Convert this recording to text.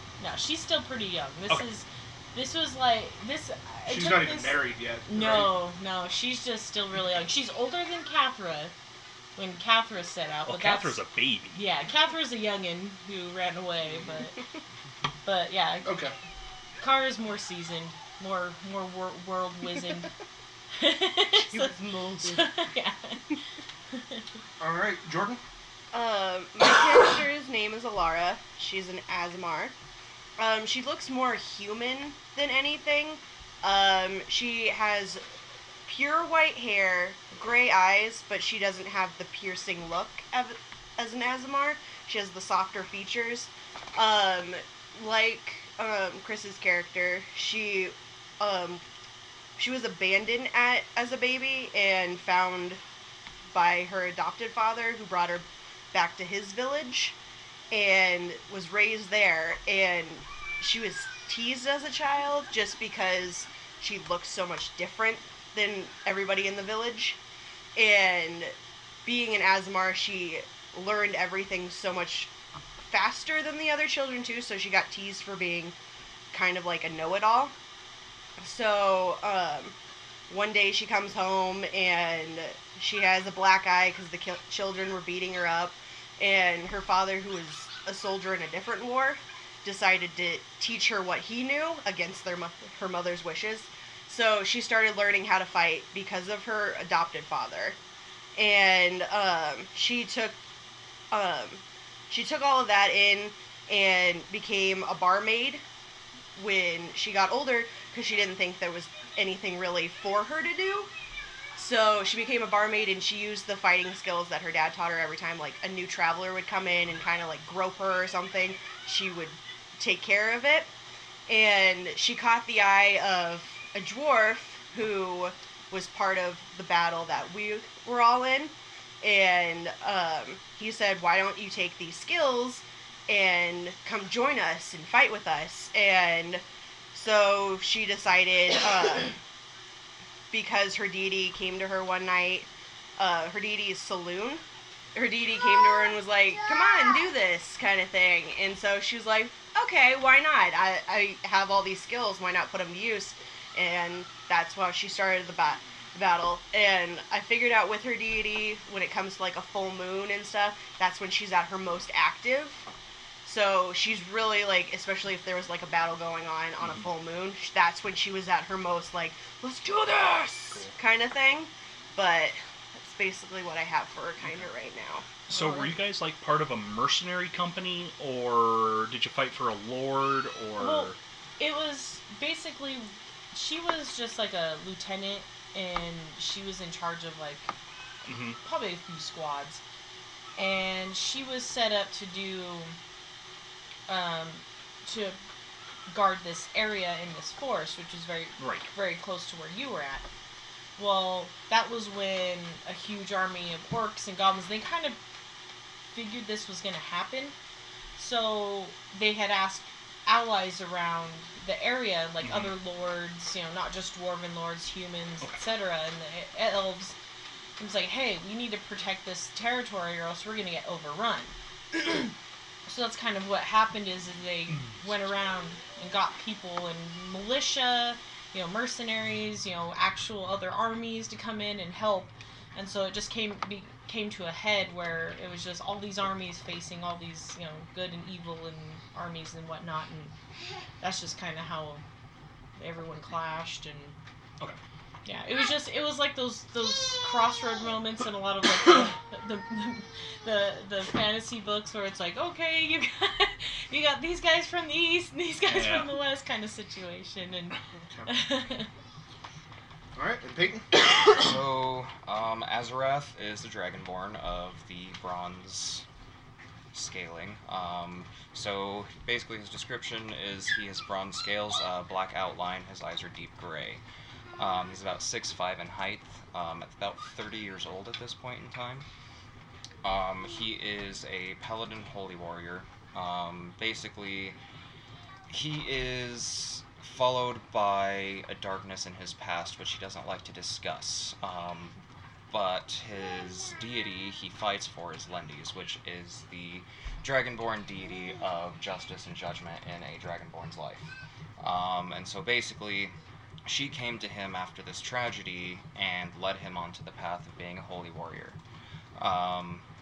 No, she's still pretty young. This Okay. is this was like this. I She's took not even this- married yet. right? No, no, she's just still really young. She's older than Cathra when Cathra set out. Well, but that's- Cathra's a baby. Yeah, Cathra's a youngin who ran away, but but yeah, Okay. Kara's more seasoned, more more wor- world wizened. She So- was molded. so- yeah. All right, Jordan. Um, my character's name is Alara. She's an Asmar. Um, she looks more human than anything. Um, she has pure white hair, gray eyes, but she doesn't have the piercing look of, as an Asmar. She has the softer features. Um, like um, Chris's character, she um, she was abandoned at as a baby and found by her adopted father, who brought her back to his village and was raised there and she was teased as a child just because she looked so much different than everybody in the village and being an asmar she learned everything so much faster than the other children too so she got teased for being kind of like a know-it-all so um, one day she comes home and she has a black eye because the ki- children were beating her up and her father who was a soldier in a different war decided to teach her what he knew against their mo- her mother's wishes so she started learning how to fight because of her adopted father and um, she took um, she took all of that in and became a barmaid when she got older because she didn't think there was anything really for her to do. So she became a barmaid and she used the fighting skills that her dad taught her every time like a new traveler would come in and kind of like grope her or something. She would take care of it. And she caught the eye of a dwarf who was part of the battle that we were all in. And um, he said, Why don't you take these skills and come join us and fight with us? And so she decided, um, because her deity came to her one night, uh, her deity's saloon. Her deity came to her and was like, "Come on, do this kind of thing." And so she was like, "Okay, why not? I, I have all these skills. Why not put them to use?" And that's why she started the, ba- the battle. And I figured out with her deity, when it comes to like a full moon and stuff, that's when she's at her most active. So she's really like, especially if there was like a battle going on on a Mhm. full moon, sh- that's when she was at her most like, let's do this Cool. kind of thing. But that's basically what I have for her kind of right now. So were you guys like part of a mercenary company, or did you fight for a lord, or Well- It was basically she was just like a lieutenant, and she was in charge of like Mhm. probably a few squads, and she was set up to do, um, to guard this area in this forest, which is very right? very close to where you were at. Well, that was when a huge army of orcs and goblins, they kind of figured this was going to happen. So they had asked allies around the area, like Mhm. other lords, you know, not just dwarven lords, humans, Okay. etc., and the e- elves. It was like, hey, we need to protect this territory or else we're going to get overrun. so that's kind of what happened is that they went around and got people and militia you know mercenaries you know actual other armies to come in and help and so it just came be, came to a head where it was just all these armies facing all these you know good and evil and armies and whatnot and that's just kind of how everyone clashed and Okay. yeah it was just it was like those those crossroad moments in a lot of like the, the, the, the, fantasy books where it's like okay you got you got these guys from the east and these guys Yeah. from the west kind of situation and All right, and Peyton. So, um, Azarath is the dragonborn of the bronze scaling. Um, so, basically, his description is he has bronze scales, uh, black outline, his eyes are deep gray. Um, he's about 6'5 in height, um, about 30 years old at this point in time. Um, he is a paladin holy warrior. Um, basically, he is followed by a darkness in his past, which he doesn't like to discuss. Um, but his deity he fights for is Lendes, which is the dragonborn deity of justice and judgment in a dragonborn's life. Um, and so basically, she came to him after this tragedy and led him onto the path of being a holy warrior. Um,